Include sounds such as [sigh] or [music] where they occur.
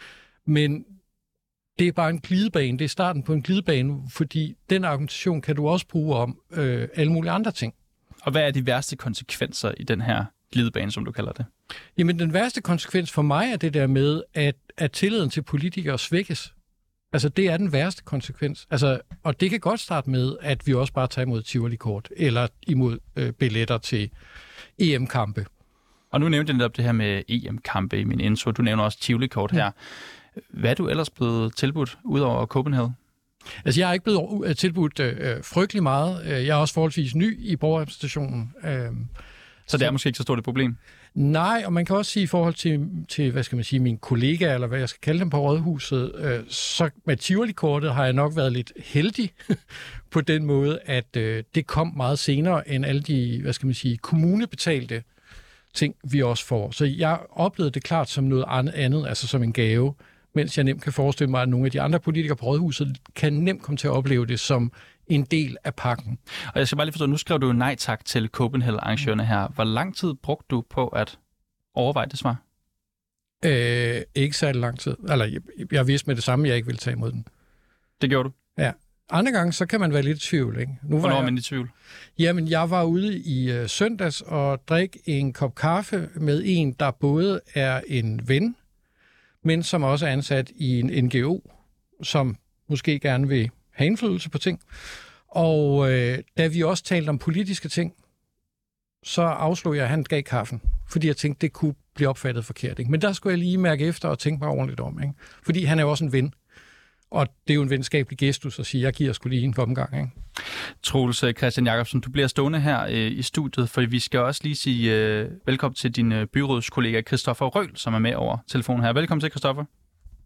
Men det er bare en glidebane, det er starten på en glidebane, fordi den argumentation kan du også bruge om øh, alle mulige andre ting. Og hvad er de værste konsekvenser i den her glidebane, som du kalder det? Jamen den værste konsekvens for mig er det der med, at, at tilliden til politikere svækkes. Altså det er den værste konsekvens. Altså, og det kan godt starte med, at vi også bare tager imod Tivoli-kort, eller imod øh, billetter til EM-kampe. Og nu nævnte jeg netop det her med EM-kampe i min intro. Du nævner også Tivoli-kort her. Hvad er du ellers blevet tilbudt, udover Copenhagen? Altså, jeg er ikke blevet øh, tilbudt øh, frygtelig meget. Øh, Jeg er også forholdsvis ny i borgerrepræsentationen. Øh, Så det er måske ikke så stort et problem. Nej, og man kan også sige i forhold til, til hvad skal man sige, mine kollegaer, eller hvad jeg skal kalde dem på Rådhuset, øh, så med Tivoli-kortet har jeg nok været lidt heldig [laughs] på den måde, at øh, det kom meget senere end alle de, hvad skal man sige, kommunebetalte ting, vi også får. Så jeg oplevede det klart som noget andet, altså som en gave, mens jeg nemt kan forestille mig, at nogle af de andre politikere på Rådhuset kan nemt komme til at opleve det som en del af pakken. Og jeg skal bare lige forstå, nu skrev du nej tak til Copenhagen-arrangørerne her. Hvor lang tid brugte du på at overveje det svar? Øh, ikke særlig lang tid. Eller jeg, jeg vidste med det samme, at jeg ikke ville tage imod den. Det gjorde du. Andre gange, så kan man være lidt i tvivl. Ikke? Nu Hvornår er jeg, man i tvivl? Jamen, jeg var ude i øh, søndags og drik en kop kaffe med en, der både er en ven, men som også er ansat i en NGO, som måske gerne vil have indflydelse på ting. Og øh, da vi også talte om politiske ting, så afslog jeg, at han gav kaffen, fordi jeg tænkte, det kunne blive opfattet forkert. Ikke? Men der skulle jeg lige mærke efter og tænke mig ordentligt om. Ikke? Fordi han er jo også en ven. Og det er jo en venskabelig gestus at sige, jeg giver sgu lige en omgang. Ikke? Troels øh, Christian Jacobsen, du bliver stående her øh, i studiet, for vi skal også lige sige øh, velkommen til din øh, byrådskollega Christoffer Røhl, som er med over telefonen her. Velkommen til, Christoffer.